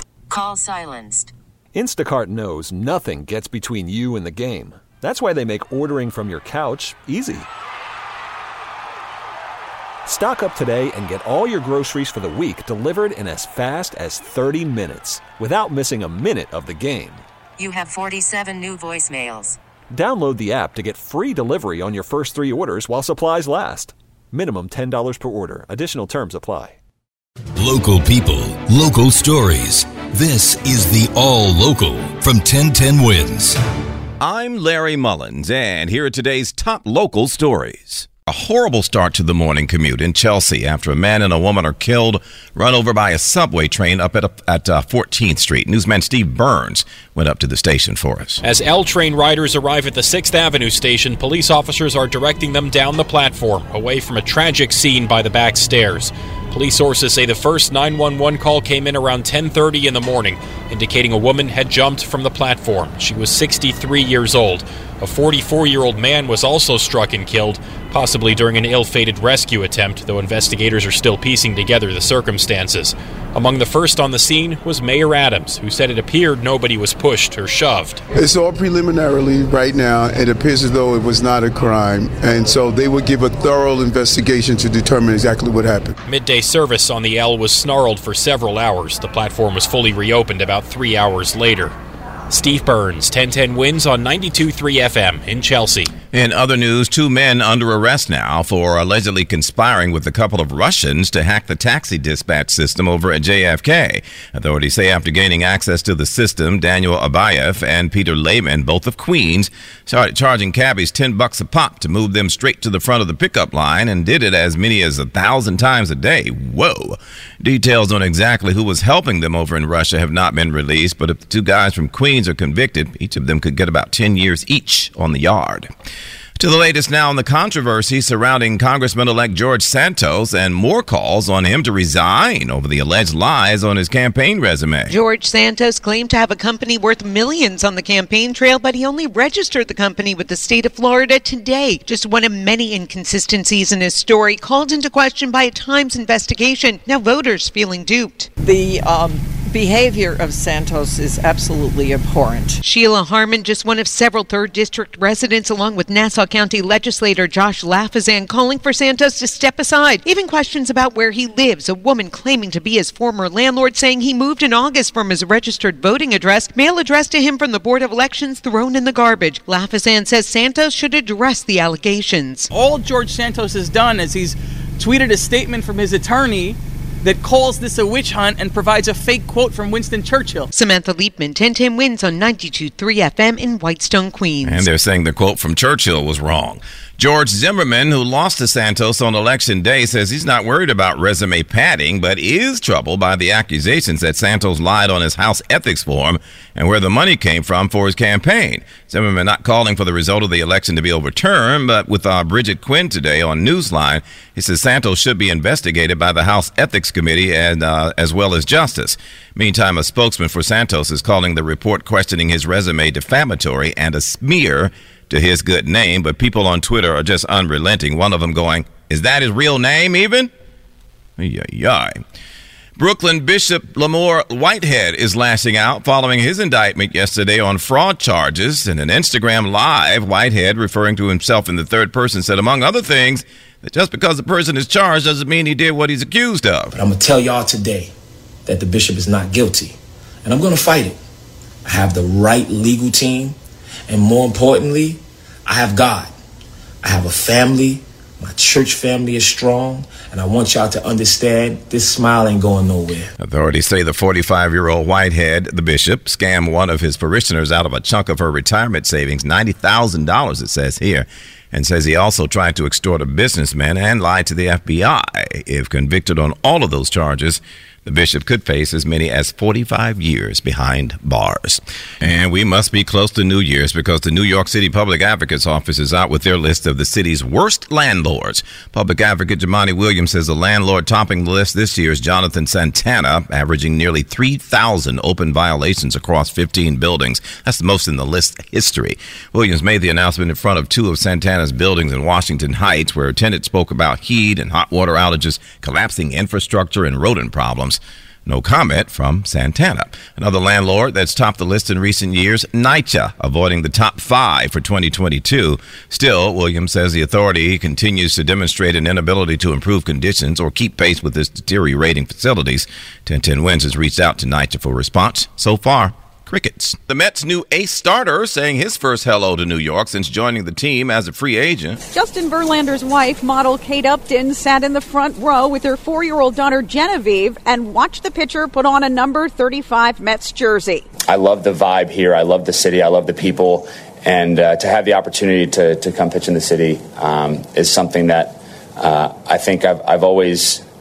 Call silenced. Instacart knows nothing gets between you and the game. That's why they make ordering from your couch easy. Stock up today and get all your groceries for the week delivered in as fast as 30 minutes without missing a minute of the game. You have 47 new voicemails. Download the app to get free delivery on your first three orders while supplies last. Minimum $10 per order. Additional terms apply. Local people, local stories. This is the All Local from 1010 Wins. I'm Larry Mullins, and here are today's top local stories. A horrible start to the morning commute in Chelsea after a man and a woman are killed, run over by a subway train up at, a, at uh, 14th Street. Newsman Steve Burns went up to the station for us. As L train riders arrive at the 6th Avenue station, police officers are directing them down the platform, away from a tragic scene by the back stairs. Police sources say the first 911 call came in around 10:30 in the morning, indicating a woman had jumped from the platform. She was 63 years old. A 44-year-old man was also struck and killed, possibly during an ill-fated rescue attempt, though investigators are still piecing together the circumstances. Among the first on the scene was Mayor Adams, who said it appeared nobody was pushed or shoved. It's all preliminarily right now. It appears as though it was not a crime, and so they would give a thorough investigation to determine exactly what happened. Midday service on the L was snarled for several hours. The platform was fully reopened about three hours later. Steve Burns, 1010 wins on 92.3 FM in Chelsea. In other news, two men under arrest now for allegedly conspiring with a couple of Russians to hack the taxi dispatch system over at JFK. Authorities say after gaining access to the system, Daniel Abayev and Peter Leyman, both of Queens, started charging cabbies 10 bucks a pop to move them straight to the front of the pickup line and did it as many as a thousand times a day. Whoa. Details on exactly who was helping them over in Russia have not been released, but if the two guys from Queens are convicted, each of them could get about 10 years each on the yard. To the latest now on the controversy surrounding Congressman elect George Santos and more calls on him to resign over the alleged lies on his campaign resume. George Santos claimed to have a company worth millions on the campaign trail, but he only registered the company with the state of Florida today. Just one of many inconsistencies in his story called into question by a Times investigation. Now voters feeling duped. The um, behavior of Santos is absolutely abhorrent. Sheila Harmon, just one of several third district residents, along with Nassau County legislator Josh Lafazan, calling for Santos to step aside. Even questions about where he lives. A woman claiming to be his former landlord saying he moved in August from his registered voting address. Mail addressed to him from the Board of Elections thrown in the garbage. Lafazan says Santos should address the allegations. All George Santos has done is he's tweeted a statement from his attorney that calls this a witch hunt and provides a fake quote from Winston Churchill. Samantha Liebman, 1010 wins on 92.3 FM in Whitestone, Queens. And they're saying the quote from Churchill was wrong. George Zimmerman, who lost to Santos on election day, says he's not worried about resume padding, but is troubled by the accusations that Santos lied on his House ethics form and where the money came from for his campaign. Zimmerman not calling for the result of the election to be overturned, but with uh, Bridget Quinn today on Newsline, he says Santos should be investigated by the House Ethics Committee and uh, as well as Justice. Meantime, a spokesman for Santos is calling the report questioning his resume defamatory and a smear to his good name, but people on Twitter are just unrelenting. One of them going, Is that his real name even? Yay, yay. Brooklyn Bishop Lamor Whitehead is lashing out following his indictment yesterday on fraud charges. In an Instagram live, Whitehead, referring to himself in the third person, said, among other things, that just because the person is charged doesn't mean he did what he's accused of. But I'm going to tell y'all today that the bishop is not guilty. And I'm going to fight it. I have the right legal team. And more importantly, I have God. I have a family. My church family is strong. And I want y'all to understand this smile ain't going nowhere. Authorities say the 45 year old Whitehead, the bishop, scammed one of his parishioners out of a chunk of her retirement savings, $90,000, it says here, and says he also tried to extort a businessman and lied to the FBI. If convicted on all of those charges, the bishop could face as many as 45 years behind bars. And we must be close to New Year's because the New York City Public Advocate's Office is out with their list of the city's worst landlords. Public Advocate Jumaane Williams says the landlord topping the list this year is Jonathan Santana, averaging nearly 3,000 open violations across 15 buildings. That's the most in the list history. Williams made the announcement in front of two of Santana's Santana's buildings in Washington Heights, where tenants spoke about heat and hot water outages, collapsing infrastructure, and rodent problems. No comment from Santana. Another landlord that's topped the list in recent years, NYCHA, avoiding the top five for 2022. Still, Williams says the authority continues to demonstrate an inability to improve conditions or keep pace with its deteriorating facilities. 1010 Wins has reached out to NYCHA for response. So far, crickets. The Mets' new ace starter saying his first hello to New York since joining the team as a free agent. Justin Verlander's wife, model Kate Upton, sat in the front row with her four year old daughter Genevieve and watched the pitcher put on a number 35 Mets jersey. I love the vibe here. I love the city. I love the people. And uh, to have the opportunity to, to come pitch in the city um, is something that uh, I think I've, I've always